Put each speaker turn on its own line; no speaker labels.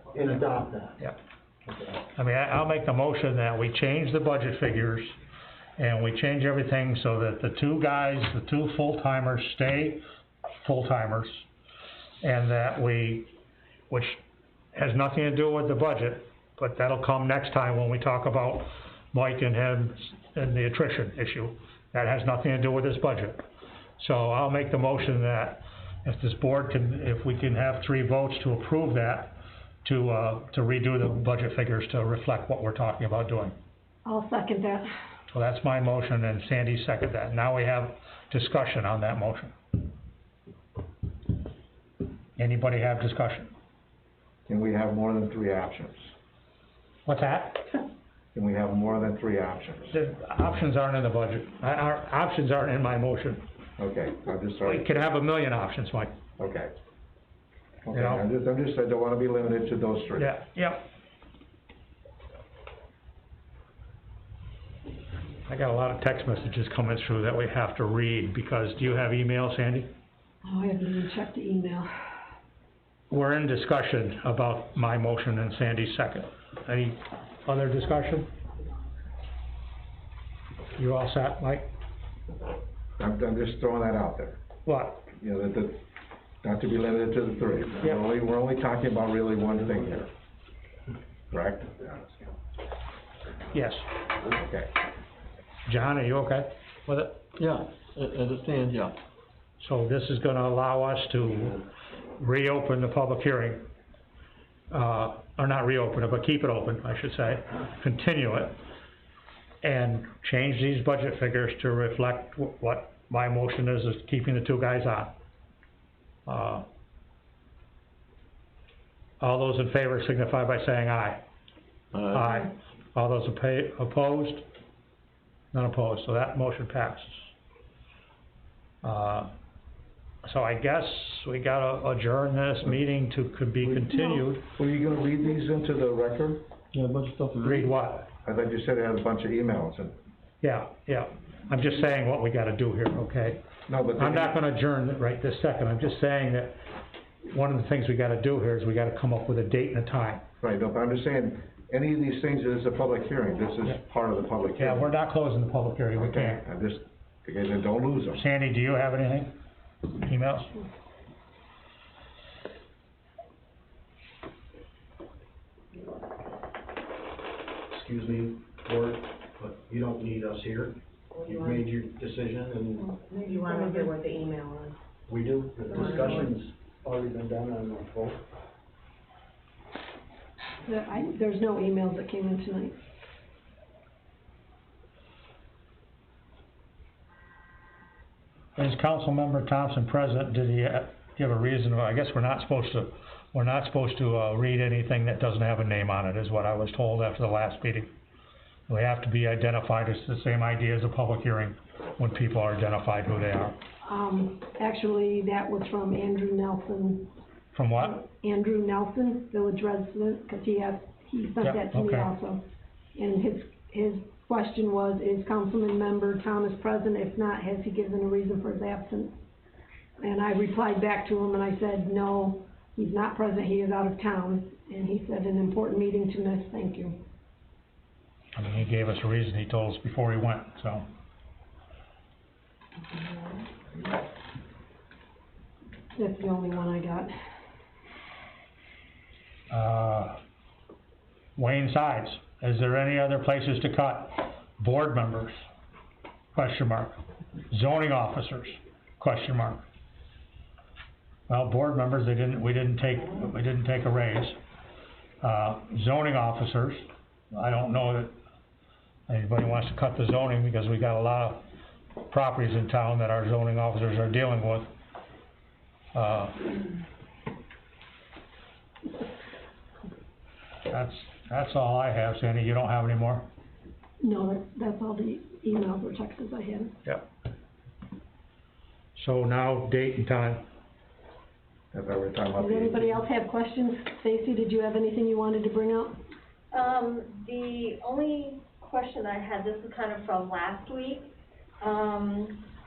and adopt that.
Yep.
Okay.
I mean, I, I'll make the motion that we change the budget figures, and we change everything so that the two guys, the two full-timers stay full-timers, and that we, which has nothing to do with the budget, but that'll come next time when we talk about Mike and him and the attrition issue. That has nothing to do with this budget. So I'll make the motion that if this board can, if we can have three votes to approve that, to, uh, to redo the budget figures to reflect what we're talking about doing.
I'll second that.
So that's my motion, and Sandy seconded that. Now we have discussion on that motion. Anybody have discussion?
Can we have more than three options?
What's that?
Can we have more than three options?
The options aren't in the budget. I- Our, options aren't in my motion.
Okay, I'm just
We
sorry,
could have a million options, Mike.
okay. Okay,
Yeah.
I'm just, I'm just, I don't wanna be limited to those three.
Yeah, yep. I got a lot of text messages coming through that we have to read, because, do you have email, Sandy?
Oh, I haven't even checked the email.
We're in discussion about my motion and Sandy's second. Any other discussion? You all set, Mike?
I'm, I'm just throwing that out there,
What?
you know, that, that, not to be limited to the three. We're
Yeah.
only, we're only talking about really one thing here, correct?
Yes.
Okay,
John, are you okay with it?
Yeah, I, I understand, yeah.
So this is gonna allow us to reopen the public hearing. Uh, or not reopen it, but keep it open, I should say, continue it. And change these budget figures to reflect wh- what my motion is, is keeping the two guys on. Uh, All those in favor signify by saying aye.
Uh,
Aye. All those appa- opposed? None opposed, so that motion passes. Uh, so I guess we gotta adjourn this meeting to, could be continued.
were you gonna read these into the record?
yeah, a bunch of stuff to read.
Read what?
I thought you said it had a bunch of emails and,
Yeah, yeah. I'm just saying what we gotta do here, okay?
no, but.
I'm not gonna adjourn it right this second, I'm just saying that one of the things we gotta do here is we gotta come up with a date and a time.
Right, no, but I'm just saying, any of these things, this is a public hearing, this is part of the public hearing.
Yeah, we're not closing the public hearing, we
Okay,
can't.
I just, again, then don't lose them.
Sandy, do you have anything? Emails?
Excuse me, Court, but you don't need us here. You've made your decision and
You wanna hear what the email is?
we do. The discussion's already been done on the vote.
There, Uh, I, there's no emails that came in tonight.
Is Councilmember Thompson present, did he uh, give a reason, Well, I guess we're not supposed to, we're not supposed to, uh, read anything that doesn't have a name on it, is what I was told after the last meeting. We have to be identified, it's the same idea as a public hearing, when people are identified who they are.
Um, actually, that was from Andrew Nelson,
From what?
Andrew Nelson, village resident, 'cause he asked, he
Yeah,
sent that to me
okay.
also. And his, his question was, is councilman member Thomas present? If not, has he given a reason for his absence? And I replied back to him and I said, no, he's not present, he is out of town. And he said, an important meeting to miss, thank you.
I mean, he gave us a reason, he told us before he went, so.
That's the only one I got.
uh, Wayne Sides, is there any other places to cut? Board members, question mark. Zoning officers, question mark. Well, board members, they didn't, we didn't take, we didn't take a raise. Uh, zoning officers, I don't know that anybody wants to cut the zoning because we got a lot of properties in town that our zoning officers are dealing with. Uh, that's, that's all I have, Sandy, you don't have any more?
No, that's, that's all the emails or texts I had.
Yep. So now, date and time.
As I were talking about
Does
the,
anybody else have questions? Stacy, did you have anything you wanted to bring up?
Um, the only question I had, this is kind of from last week, um,